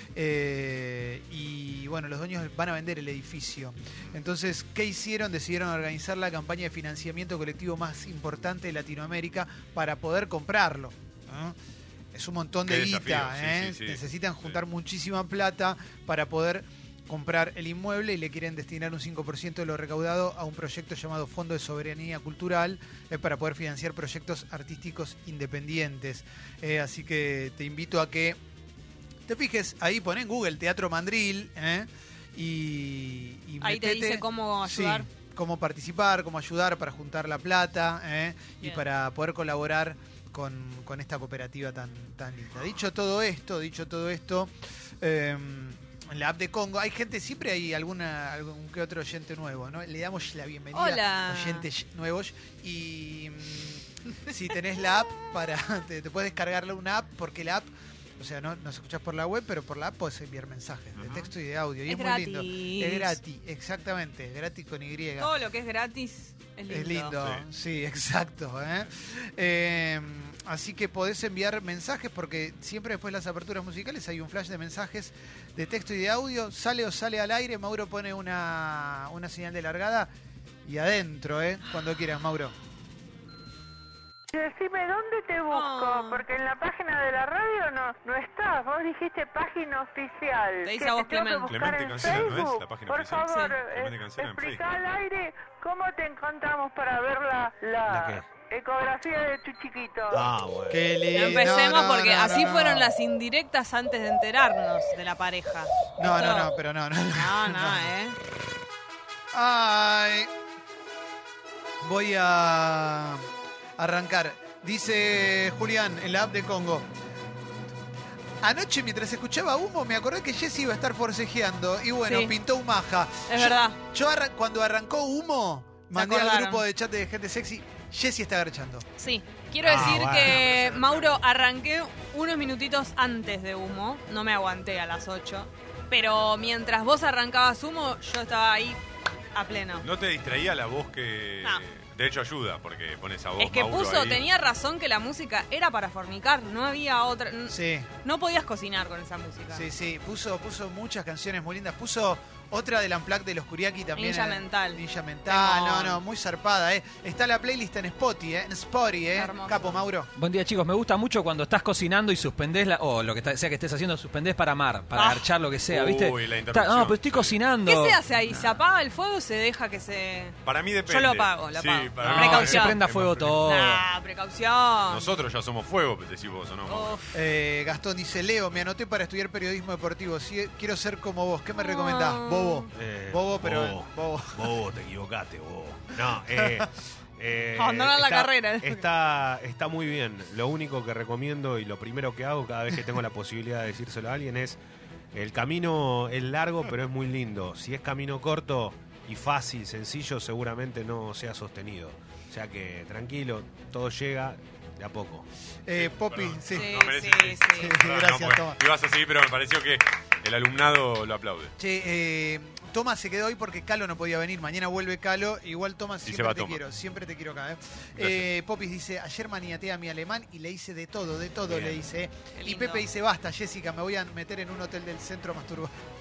Eh, y bueno, los dueños van a vender el edificio. Entonces, ¿qué hicieron? Decidieron organizar la campaña de financiamiento colectivo más importante de Latinoamérica para poder comprarlo. ¿eh? Es un montón Qué de desafío, guita, sí, ¿eh? sí, sí. necesitan Sí. juntar muchísima plata para poder comprar el inmueble y le quieren destinar un 5% de lo recaudado a un proyecto llamado Fondo de Soberanía Cultural eh, para poder financiar proyectos artísticos independientes. Eh, así que te invito a que te fijes, ahí poné en Google Teatro Mandril ¿eh? y, y Ahí te metete- dice cómo Sí, ayudar. cómo participar, cómo ayudar para juntar la plata ¿eh? y Bien. para poder colaborar con, con esta cooperativa tan, tan linda. Dicho todo esto, dicho todo esto, eh, en la app de Congo hay gente, siempre hay alguna, algún que otro oyente nuevo, ¿no? Le damos la bienvenida Hola. a oyentes nuevos y mm, si tenés la app para, te, te puedes descargarle una app porque la app... O sea, no nos escuchás por la web, pero por la app podés enviar mensajes de Ajá. texto y de audio. Y es, Es muy lindo. gratis. Es gratis, exactamente, es gratis con Y. Todo lo que es gratis es lindo. Es lindo, sí, exacto. ¿eh? Eh, así que podés enviar mensajes porque siempre después de las aperturas musicales hay un flash de mensajes de texto y de audio. Sale o sale al aire, Mauro pone una, una señal de largada y adentro, ¿eh? cuando quieras, Mauro. Y Decime, ¿dónde te busco? Ah. Porque en la página de la radio no, no estás. Vos dijiste página oficial. Te hice ¿Que a vos, tengo que Clemen. buscar Clemente en Cancela, ¿no es la Facebook? página Por oficial? favor, Sí. eh, Clemente Cancela en explica Facebook. al aire cómo te encontramos para ver la, la, ecografía de tu chiquito. Ah, bueno. Qué lindo. No empecemos No, no, porque no, así no. fueron las indirectas antes de enterarnos de la pareja. No, no, ¿Listo? no, pero no, no. No, no, ¿eh? Ay. Voy a arrancar. Dice Julián en la app de Congo. Anoche mientras escuchaba humo me acordé que Jesse iba a estar forcejeando y bueno, Sí. pintó un maja. Es Yo- verdad. Yo arran- cuando arrancó humo, mandé al acordaron. grupo de chat de gente sexy, Jesse está garchando. Sí. Quiero Ah, decir bueno, que, Mauro, arranqué unos minutitos antes de humo. No me aguanté a las 8. Pero mientras vos arrancabas humo, yo estaba ahí a pleno. ¿No te distraía la voz que... No. De hecho, ayuda, porque pones a voz, Es que Mauro, puso, ahí. tenía razón que la música era para fornicar, no había otra. n- Sí, No podías cocinar con esa música. sí, sí. Puso, puso muchas canciones muy lindas. Puso otra del Unplugged de los Kuriaki también. Ninja eh, Mental. Ninja Mental, no, Temón. no, muy zarpada, ¿eh? Está la playlist en Spotify, ¿eh? En Spotify, ¿eh? Hermoso. Capo, Mauro. Buen día chicos, me gusta mucho cuando estás cocinando y suspendés la, o lo que está- sea que estés haciendo, suspendés para amar, para Ah. garchar lo que sea, ¿viste? Uy, la Está- interrupción. no, pero estoy cocinando. ¿Qué se hace ahí? ¿Se apaga el fuego o se deja que se.? Para mí depende. Yo lo apago, lo sí, apago. Para No, mí Precaución. que se prenda fuego todo. Nah, precaución. Nosotros ya somos fuego, pues, decís vos, ¿o no? Mauro? Uf. Eh, Gastón dice, Leo, me anoté para estudiar periodismo deportivo. Sí, quiero ser como vos. ¿Qué me No. recomendás? Ah. Bobo. Eh, Bobo, pero... bobo. bobo. Bobo, te equivocaste, bobo. No, eh. eh, Abandonar la está- carrera. Está, está muy bien. Lo único que recomiendo y lo primero que hago cada vez que tengo la posibilidad de decírselo a alguien es: el camino es largo, pero es muy lindo. Si es camino corto y fácil, sencillo, seguramente no sea sostenido. O sea que tranquilo, todo llega de a poco. Eh, Poppy, perdón. sí. Sí, No merece. sí, sí. Sí, gracias, porque Toma. Ibas así, pero me pareció que el alumnado lo aplaude. Che, eh, Toma se quedó hoy porque Calo no podía venir. Mañana vuelve Calo. Igual Toma, se siempre va te Toma. quiero. Siempre te quiero acá. ¿eh? Gracias. Eh, Popis dice, ayer maniateé a mi alemán y le hice de todo, de todo Bien. le hice. ¿eh? Qué Y lindo. Pepe dice, basta, Jessica, me voy a meter en un hotel del centro masturbado.